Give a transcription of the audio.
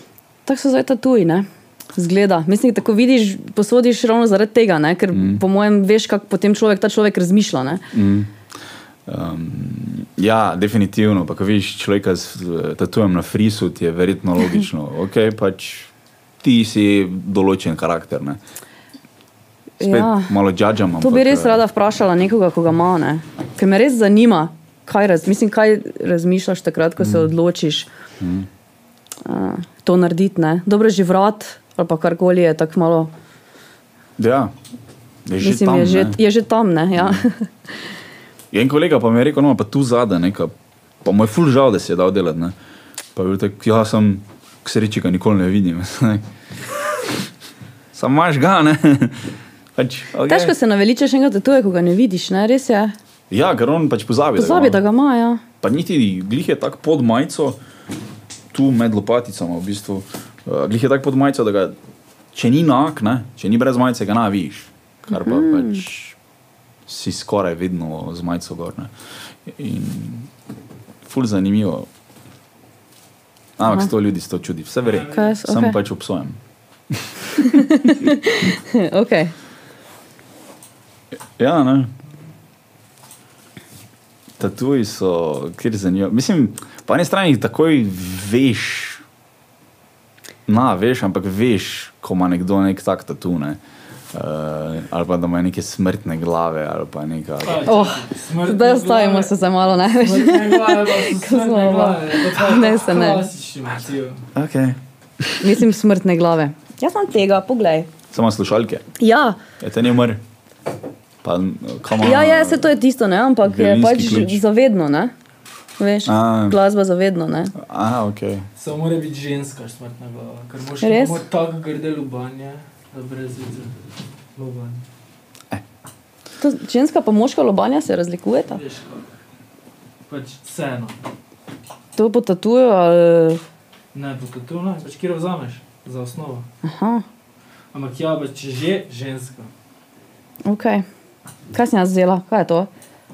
Tako so zdaj tatuji, ne? Zgleda. Mislim, tako vidiš, posodiš ravno zaradi tega, ne? ker mm. po mojem veš, kako potem človek, ta človek razmišlja. Ne? Um, ja, definitivno. Pa, ko vidiš človeka s eh, tatujem na frisu, ti je verjetno logično. Okay, pač, ti si določen karakter. Ne? Spet ja. Malo džadžam. To bi res rada vprašala nekoga, ko ga ima, ne? ker me res zanima, kaj, raz, mislim, kaj razmišljaš takrat, ko se odločiš mm. uh, to narediti. Ne? Dobro, že vrat ali pa karkoli je tako malo. Ja, je že Mislim, tam. je, že, ne. je že tam. Ne? Ja. En kolega pa mi je rekel, no, pa tu zadaj nekaj. Pa mu je ful žal, da si je dal delati. Ne? Pa je bil tak, ja, sem k sreči, ga nikoli ne vidim. Sam imaš ga, ne. Pač, okay. Težko se naveličaš enega tatuja, ko ga ne vidiš, ne? res je. Ja, ker on pač pozabi. Pozabi, da da ga ima. Ja. Pa niti glih je tako pod majico, tu med lopaticami, v bistvu. Uh, glih je tako pod majico, da ga, če ni nak, ne, če ni brez majice, ga ne vidiš. Kar pa mm. pač si skoraj vedno z majico gor. Ne. In ful zanimivo. Ampak sto ljudi se to čudi, vse jaz- Sem okej. pač obsojen. okay. Ja, ne. Tatuji so, kjer zanimivo. Mislim, po eni strani jih takoj veš, na, veš, ampak veš, ko ima nekdo nek tak tatu, ne. Uh, ali pa da ima neke smrtne glave, ali pa nekaj. oh, zdaj ostavimo se za malo, ne veš. Ne, se ne. Okay. Mislim, smrtne glave. Jaz sem tega, poglej. Samo slušalke. Ja, Je te ne umr. Pa, ja, ja se to je tisto, ne? ampak je pač zavedno. Ne? Veš, A. glasba zavedno. Ne? A, ok. Samo mora biti ženska smrtna glava, ker moš Res? imeti tako grde lubanje, da brez vize. Lubanje. To, ženska pa moška lobanja se razlikujeta. Veš. Pač vseeno. To po tatuju ali. Ne, po to ne, pač kjer vzameš za osnovo. Aha, Ampak ja, pač že ženska, ok. Kaj sem jaz vzela? Kaj je to?